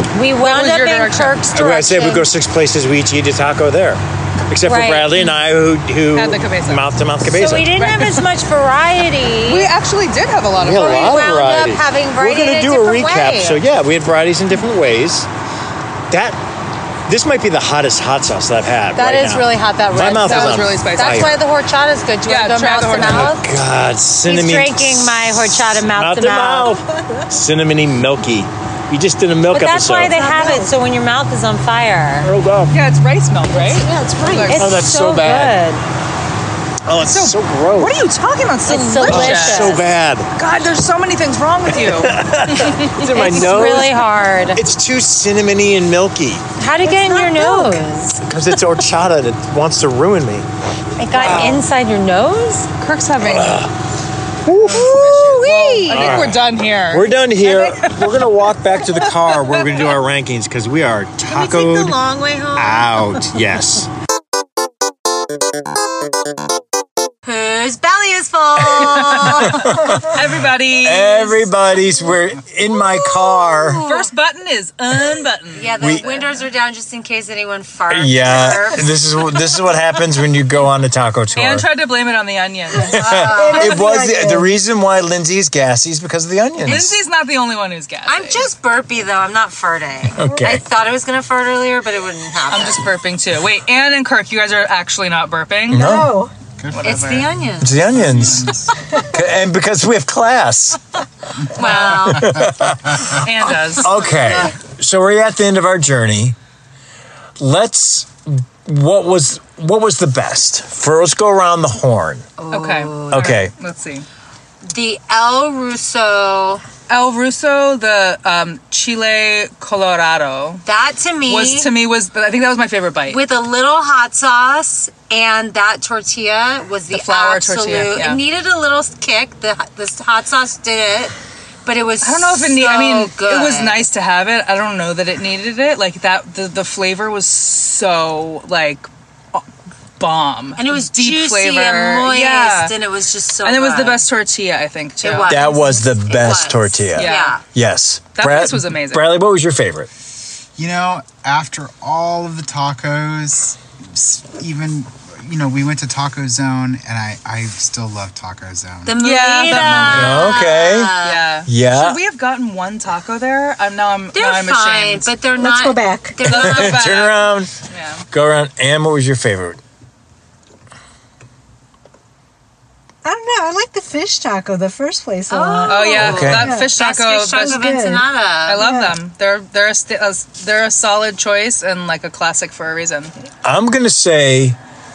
we wound was up in your direction? Kirk's direction. Well, I said we go six places, we each eat a taco there. Except Right. for Bradley and I, who, who Had the cabeza. mouth to mouth cabeza. so we didn't have as much variety. We actually did have a lot of We had a fun. lot of wound up variety. having We're variety gonna in a do a different recap. way. So yeah, we had varieties in different ways. That this might be the hottest hot sauce that I've had. That is really hot. That My red. mouth is sauce. was on really spicy. That's fire. why the horchata is good. Do you Yeah, want to go try mouth the to horchata. mouth? God, cinnamon. drinking my horchata mouth to mouth. Cinnamony milky. We just did a milk But that's episode. why they have it. So when your mouth is on fire, oh god. Yeah, it's rice milk, right? Yeah, it's rice. it's Oh, that's so bad. good. Oh, it's so, gross. What are you talking about? It's It's delicious. delicious. so bad. God, there's so many things wrong with you. It's in my It's nose. really hard. It's too cinnamony and milky How'd it get in your nose? because it's horchata that wants to ruin me. It got inside your nose? Kirk's having. Ooh-wee. I think we're done here. We're done here. We're gonna walk back to the car where we're gonna do our rankings because we are tacoed long way home? out. Yes. Whose belly is full? Everybody. Everybody's were in my car. First button is unbuttoned. yeah, the We- windows are down just in case anyone farts. Yeah, or burps. this is this is what happens when you go on a taco tour. Anne tried to blame it on the onions. it was the, the reason why Lindsay's gassy is because of the onions. Lindsay's not the only one who's gassy. I'm just burpy though. I'm not farting. Okay. I thought I was gonna fart earlier, but it wouldn't happen. I'm just burping too. Wait, Anne and Kirk, you guys are actually not burping. no, it's the onion. it's the onions, C- and because we have class. Well, Anne does. Okay, so we're at the end of our journey. Let's. What was what was the best? First, go around the horn. Okay. Oh, Okay. Let's see. the El Russo. El Russo, the um, Chile Colorado, That to me was to me was I think that was my favorite bite. with a little hot sauce and that tortilla was the, The flour absolute. tortilla, yeah. It needed a little kick. The the hot sauce did it, but it was. I don't know if it so needed. I mean, good. it was nice to have it. I don't know that it needed it. Like that, the, the flavor was so like bomb, and it was deep juicy flavor. and moist, yeah, and it was just so. and it was the good. best tortilla I think too. It was. That was the It best was. tortilla. Yeah. yeah. Yes, That Brad- place was amazing. Bradley, what was your favorite? You know, after all of the tacos, s- even you know, we went to Taco Zone, and I I still love Taco Zone. The Yeah, Merida. that Okay. Yeah, Yeah. Should we have gotten one taco there? I'm now. I'm now They're I'm fine, ashamed. but they're not. Let's go back. They're not But- Turn around, Yeah. go around. And what was your favorite? I don't know. I like the fish taco, the first place a lot. Oh yeah, Okay. that fish taco. Best fish taco that's- of good. Ensenada. I love Yeah. them. They're they're a, st- a s- they're a solid choice and like a classic for a reason. I'm gonna say,